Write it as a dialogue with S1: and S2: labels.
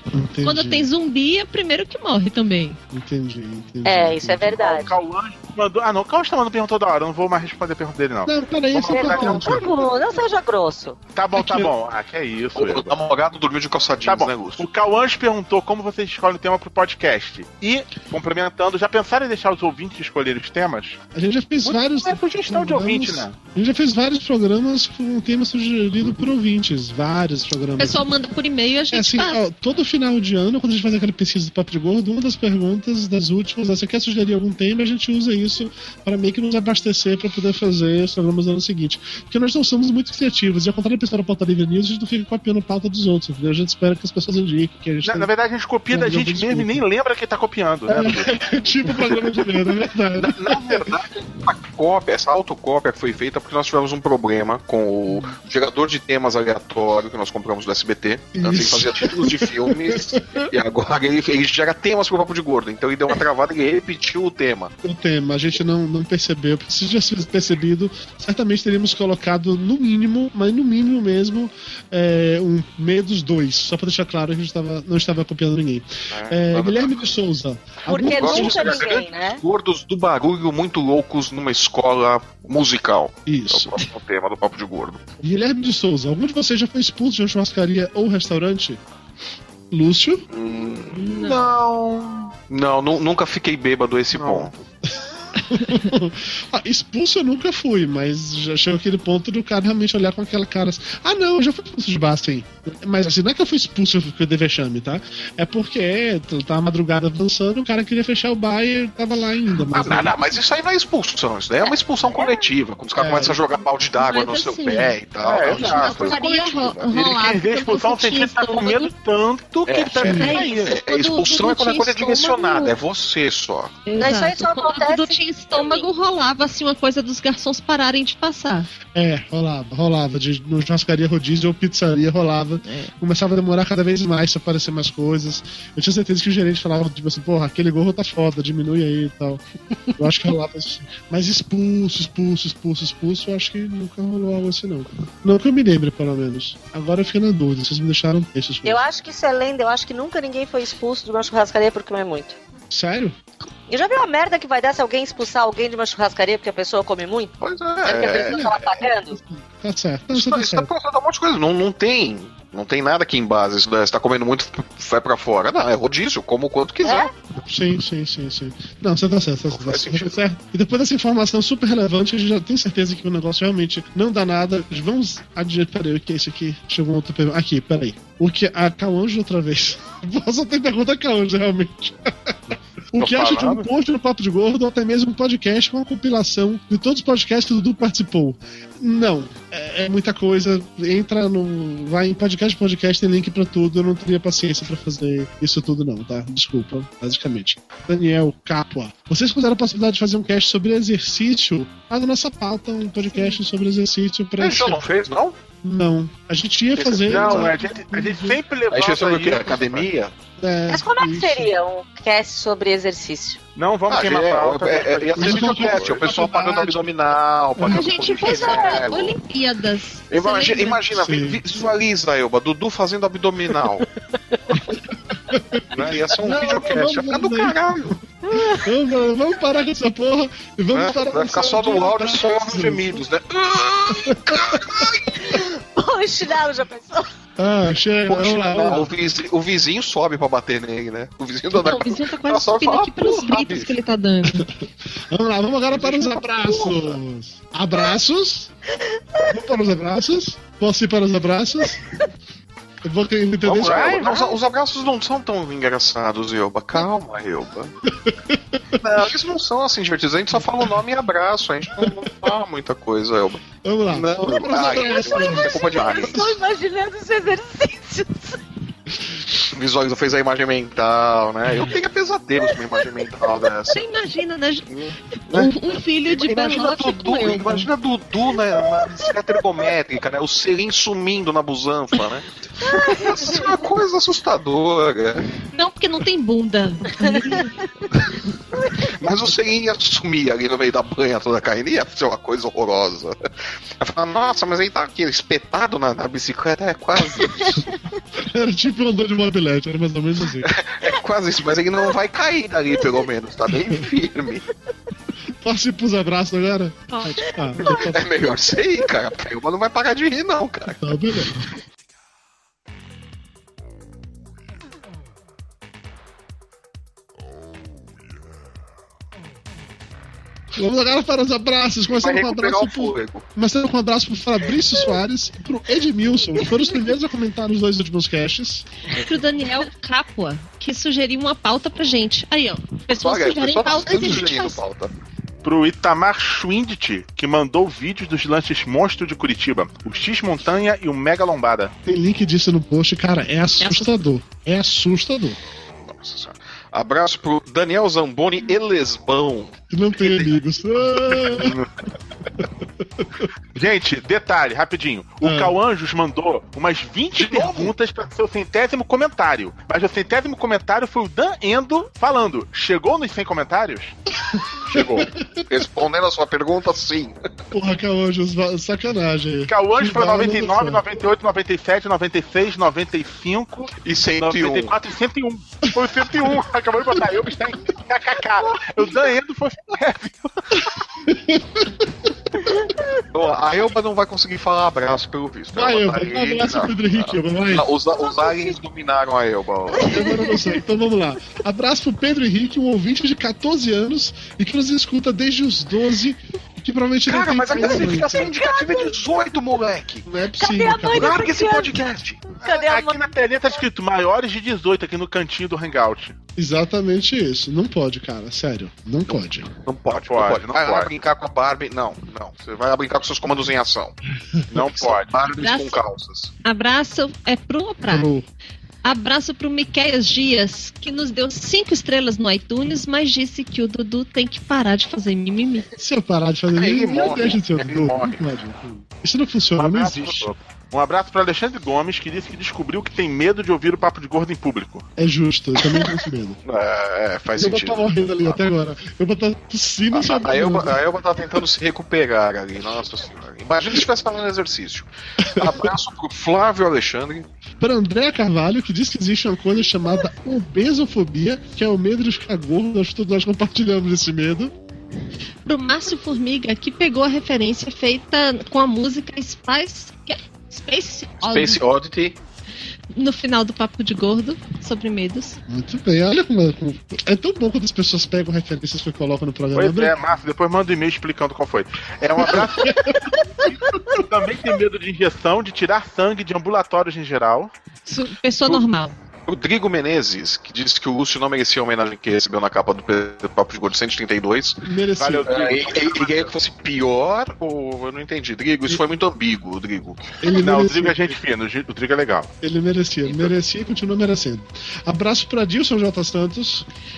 S1: Entendi,
S2: Quando tem zumbi, é o primeiro que morre também.
S1: Entendi, entendi.
S3: É, isso
S1: entendi.
S4: Ah,
S3: é
S4: o
S3: verdade.
S4: Cauã mandou. Ah, não, o Cauã tá mandando pergunta toda hora, eu não vou mais responder a pergunta dele, não.
S1: Não, peraí, isso é
S4: Vamos lá,
S1: importante.
S3: Não, Gu, um não seja grosso.
S4: Tá bom, tá
S1: Aqui, ó.
S4: bom. Ah, que é isso,
S5: O
S4: Eva.
S5: namorado dormiu de
S4: Tá
S5: calçadinhos,
S4: bom.
S5: né, Lúcio?
S4: O Cauã perguntou como vocês escolhem o tema pro podcast. E, complementando, já pensaram em deixar os ouvintes escolherem os temas?
S1: A gente já fez vários.
S4: É sugestão de ouvinte, né?
S1: programas- A gente já fez vários programas com tema sugerido por ouvintes. Vários
S2: O
S1: programas.
S2: pessoal manda por e-mail e a gente
S1: É assim,
S2: faz.
S1: ó, todo final de ano, quando a gente faz aquela pesquisa do Papo de Gordo, uma das perguntas das últimas é: você quer sugerir algum tema? A gente usa isso para meio que nos abastecer para poder fazer os programas do ano seguinte. Porque nós não somos muito criativos, e ao contrário da pessoa da pauta livre news, a gente não fica copiando pauta dos outros, entendeu? A gente espera que as pessoas indiquem que a gente
S4: Na, na verdade, a gente copia da
S5: um
S1: Não,
S4: gente
S1: desculpa.
S4: mesmo e nem lembra que tá copiando,
S2: É.
S4: né? Dudu?
S1: tem tipo programa de merda, é verdade.
S5: Na verdade, a cópia, essa autocópia foi feita porque nós tivemos um problema com o gerador de temas aleatório que nós compramos do SBT. Antes ele
S1: Isso.
S5: Então, fazia títulos de filmes e agora ele, ele gera temas pro Papo de Gordo. Então ele deu uma travada e ele repetiu o tema. né?
S1: o tema, a gente não, não percebeu. Porque se tivesse percebido, certamente teríamos colocado no mínimo, mas no mínimo mesmo, é, um meio dos dois. Só pra deixar claro que a gente tava, não estava copiando ninguém. É,
S5: nada-
S1: Guilherme de Souza.
S3: Porque é
S5: gosto de
S3: nunca
S5: escrever.
S3: ninguém, né?
S5: Gordos do barulho muito loucos numa escola musical. É o
S1: Isso.
S5: próximo tema do Papo de Gordo.
S1: Guilherme de Souza, algum de vocês já foi expulso de uma churrascaria ou restaurante? Lúcio?
S5: Não. Não, nu- nunca fiquei bêbado a esse ponto.
S1: Ah, expulso eu nunca fui, mas já chegou aquele ponto do cara realmente olhar com aquela cara. assim, Ah, não, eu já fui expulso de bar, sim. Mas assim, não é que eu fui expulso porque eu dei vexame, tá? É porque tu tava madrugada dançando, o cara queria fechar o bar e eu tava lá ainda.
S5: Ah,
S1: Mas,
S5: não, não, mas isso aí não é expulsão, isso daí é uma expulsão coletiva, quando os caras
S1: É.
S5: começam a jogar balde d'água no
S2: Mas
S5: seu
S2: assim,
S5: pé e tal.
S4: é,
S5: tal,
S4: exato.
S5: essas coisas.
S2: Faria ro-
S4: Ele
S2: rolar,
S4: quer ver um a
S2: porque
S4: expulsão,
S2: você
S4: tem que
S2: tinha
S4: estar
S2: estômago.
S4: comendo tanto que
S5: É,
S4: ele tá
S5: é.
S4: nem
S2: É
S4: aí.
S2: isso.
S5: É, expulsão é quando a
S2: tinha
S5: coisa é
S2: estômago- é
S5: direcionada, é você só.
S3: isso aí só
S2: Exato. Quando
S3: acontece
S2: tudo tinha estômago, rolava assim uma coisa dos garçons pararem de passar.
S1: É, rolava, rolava. De, no churrascaria rodízio ou pizzaria rolava. Começava a demorar cada vez mais pra aparecer mais coisas. Eu tinha certeza que o gerente falava, tipo assim, porra, aquele gorro tá foda, diminui aí e tal. Eu acho que rolava isso. Mas expulso, expulso, expulso, expulso, eu acho que nunca rolou algo assim, não. Não que eu me lembre, pelo menos. Agora eu fiquei na dúvida, vocês me deixaram um tipo, textos.
S3: Eu acho que isso é lenda. Eu acho que nunca ninguém foi expulso de uma churrascaria porque comer muito.
S1: Sério?
S3: Eu já vi uma merda que vai dar se alguém expulsar alguém de uma churrascaria porque a pessoa come muito?
S5: Pois
S3: É porque a
S5: é,
S3: pessoa tá lá pagando?
S1: Tá certo. Não,
S5: isso,
S1: você
S5: tá-
S1: tá
S5: isso tá
S1: certo.
S5: provando um monte de coisa, não, não tem... Não tem nada aqui em base, isso daí, você tá comendo muito, vai pra fora. Não, é rodízio, como o quanto quiser.
S1: Sim, sim, sim, sim. Não, você tá certo, você tá certo. Você
S5: Faz
S1: tá
S5: sentido.
S1: certo. E depois dessa informação super relevante, a gente já tem certeza que o negócio realmente não dá nada. Vamos adiante. Peraí, o que é isso aqui? Chegou outra pergunta. Aqui, peraí. O que. A Calanjo outra vez. Só tem pergunta a Calanjo, realmente. O
S5: Não
S1: que acha de um
S5: falava?
S1: post no Papo de Gordo ou até mesmo um podcast com a compilação de todos os podcasts que o Dudu participou? Não, é, é muita coisa. Entra no. Vai em podcast, podcast, tem link pra tudo. Eu não teria paciência pra fazer isso tudo, não, tá? Desculpa, basicamente. Daniel Capua, vocês consideram a possibilidade de fazer um cast sobre exercício? Ah, na nossa pauta, um podcast sobre exercício pra.
S5: Isso não fez, não?
S1: Não. A gente ia fazer.
S4: Não, é, a gente, a gente sempre
S2: É?
S5: A
S4: levanta
S5: gente fez sobre o quê?
S4: isso.
S5: Academia?
S1: É,
S3: Mas como é que
S1: isso.
S3: seria um cast sobre exercício?
S4: Não, vamos
S5: Ah,
S4: queimar a pauta.
S5: é, é, é, ia ser
S1: Mas não-
S5: videocast, o pessoal pagando abdominal, pagando
S2: A gente
S5: comida.
S2: fez a Olimpíadas. Você
S5: é. Imagina,
S2: lembra?
S5: imagina vi-
S1: Sim.
S5: vi- visualiza, Elba, Dudu fazendo abdominal. né? Ia ser um
S1: Não,
S5: videocast, ia
S1: não,
S5: ficar do
S1: não.
S5: caralho.
S1: Vamos, vamos parar com essa porra e vamos
S5: Né?
S1: parar
S5: Vai ficar só do áudio
S1: tá?
S5: e só os gemidos, né?
S3: O chinelo já pensou?
S1: Ah, chega,
S5: Poxa,
S1: vamos lá,
S5: não,
S1: vamos
S5: o,
S1: lá.
S5: vizinho, o vizinho sobe pra bater nele, né? O vizinho da
S2: Não, o vizinho tá quase
S5: Só
S2: subindo
S5: fala,
S2: aqui pelos
S5: porra,
S2: gritos
S5: bicho.
S2: que ele tá dando.
S1: Vamos lá, vamos agora para os abraços. Abraços. Vamos para os abraços. Posso ir para os abraços? Eu vou querendo entender
S5: Vamos
S1: isso.
S5: lá, Elba. Não, Os abraços não são tão engraçados, Elba. Calma, Elba. Não, eles não são assim divertidos. A gente só fala o nome e abraço. A gente não, não fala muita coisa, Elba.
S1: Vamos lá.
S5: Não,
S1: vamos para os
S5: ai,
S1: abraços.
S5: é culpa de Ari.
S3: Estou imaginando os exercícios.
S5: Visualiza fez a imagem mental, né? Eu tenho pesadelos com uma imagem mental dessa.
S2: Você imagina, né? Um, um filho de
S5: Imagina
S2: Belote
S5: Dudu,
S2: com eu.
S5: imagina Dudu né, na bicicleta ergométrica, né? O selim sumindo na busanfa, né? Isso é uma coisa assustadora.
S2: Não, porque não tem bunda.
S5: Mas o selim ia sumir ali no meio da banha toda caindo, ia ser uma coisa horrorosa. Ia falar, nossa, mas ele tá aqui espetado na, na bicicleta, é quase,
S1: Era tipo um andor de mobilete, era mais ou menos assim.
S5: é quase isso, mas ele não vai cair dali, pelo menos, tá bem firme.
S1: Posso ir para os abraços agora?
S2: Pode.
S1: Ah, então
S5: É melhor você ir, cara. A Pelma não vai parar de rir, não, cara.
S1: tá, tá, beleza. Vamos agora para os abraços,
S5: Vai
S1: começando com um
S5: recuperar
S1: abraço
S5: o
S1: pro
S5: fôlego.
S1: Começando com um abraço pro Fabrício Soares e pro Edmilson, que foram os primeiros a comentar nos dois últimos casts.
S2: Pro Daniel Capua, que sugeriu uma pauta pra gente. Aí, ó. Pessoas
S5: Olha, as
S2: sugerem
S5: pessoas
S2: pautas e a
S5: estão
S2: gente
S5: sugerindo
S2: faz.
S5: pauta.
S4: Pro Itamar Schwindt, que mandou vídeos dos lanches monstro de Curitiba. O X Montanha e o Mega Lombada.
S1: Tem link disso no post, cara, é assustador. É assustador.
S5: Nossa senhora. Abraço pro Daniel Zamboni e Lesbão.
S1: E Não tem amigos. Ah!
S4: Gente, detalhe, rapidinho. O
S5: Hum.
S1: Ah.
S4: Cauanjos mandou umas 20 perguntas para seu centésimo comentário. Mas o centésimo comentário foi o Dan Endo falando: chegou nos 100 comentários?
S5: Chegou. Respondendo a sua pergunta, sim.
S1: Ah, Porra, Calanjos, sacanagem.
S4: Cauanjos é foi
S1: Não, não
S4: 99,
S1: sei.
S4: 98, 97, 96, 95,
S5: E 101.
S4: 94 e 101. Foi o 101. Acabou de botar eu, está em KKK. O Dan Endo foi.
S5: Então, Ó, A Elba não vai conseguir falar abraço, pelo visto.
S1: Vai, eu,
S5: tá
S1: um
S5: ali,
S1: abraço
S5: não.
S1: pro Pedro Henrique, Elba, vai.
S5: Ah, Os, os aliens dominaram a Elba. ó.
S1: Agora você. Então vamos lá. Abraço pro Pedro Henrique, um ouvinte de 14 anos e que nos escuta desde os 12 e que provavelmente não
S5: Cara,
S1: tem
S5: mas a
S1: filho,
S5: classificação indicativa é 18, moleque.
S1: Não é
S3: Cadê
S1: possível,
S3: a mãe
S1: cara.
S3: da
S5: Larga esse
S3: criança?
S5: podcast.
S3: Cadê a
S4: Aqui
S3: mãe?
S4: na telinha tá escrito maiores de 18 aqui no cantinho do Hangout.
S1: Exatamente isso. Não pode, cara. Sério. Não pode.
S4: Não
S5: Não pode, não pode.
S4: pode, não
S5: vai lá
S4: pode.
S5: brincar com a Barbie. Não, não. Você vai lá brincar com seus comandos em ação.
S4: Não pode.
S5: Barbies
S2: Abraço.
S5: com calças.
S2: Abraço é pro ou pra?
S1: Pro-
S2: Abraço pro Miquel Dias, que nos deu cinco estrelas no iTunes, mas disse que o Dudu tem que parar de fazer mimimi.
S1: Se eu parar de fazer
S5: Ele
S1: isso, não
S5: morre.
S1: deixa de ser
S5: Ele
S1: louco,
S5: morre.
S1: não pode. Isso não funciona, não existe.
S4: Um abraço para Alexandre Gomes, que disse que descobriu que tem medo de ouvir o papo de gordo em público.
S1: É justo, eu também tenho esse medo.
S5: É, é, faz
S1: Eu vou
S5: sentido.
S1: estar morrendo ali até agora. Eu vou estar tossindo e
S5: A, a, Elba,
S1: chorando.
S5: a Elba tá tentando se recuperar ali, nossa senhora. Imagina se estivesse fazendo exercício. Abraço pro Flávio Alexandre.
S1: Para André Carvalho, que diz que existe uma coisa chamada obesofobia, que é o medo de ficar gordo. Acho que todos nós compartilhamos esse medo.
S2: Pro Márcio Formiga, que pegou a referência feita com a música Spice. que é? Space Oddity
S5: Space Oddity.
S2: no final do Papo de Gordo, sobre medos.
S1: Muito bem, olha como é. como- É tão bom quando as pessoas pegam referências que colocam no programa.
S4: Pois é,
S1: Lembra?
S4: Márcio, depois manda um e-mail explicando qual foi. É um abraço. Eu também tem medo de injeção, de tirar sangue de ambulatórios em geral.
S2: Su- Pessoa normal.
S5: Rodrigo Menezes, que disse que o Lúcio não merecia a homenagem que recebeu na capa do Papo de Gordo 132.
S1: Merecido.
S4: Valeu,
S5: É, e, e, e aí que fosse pior, ou eu não entendi. Drigo, isso foi muito ambíguo, Drigo.
S1: Ele
S4: Não, o
S1: merecia.
S4: Drigo é gente fina, o Gi- o Drigo é legal.
S1: Ele merecia, ele merecia e continua merecendo. Abraço pra Dilson J. Santos,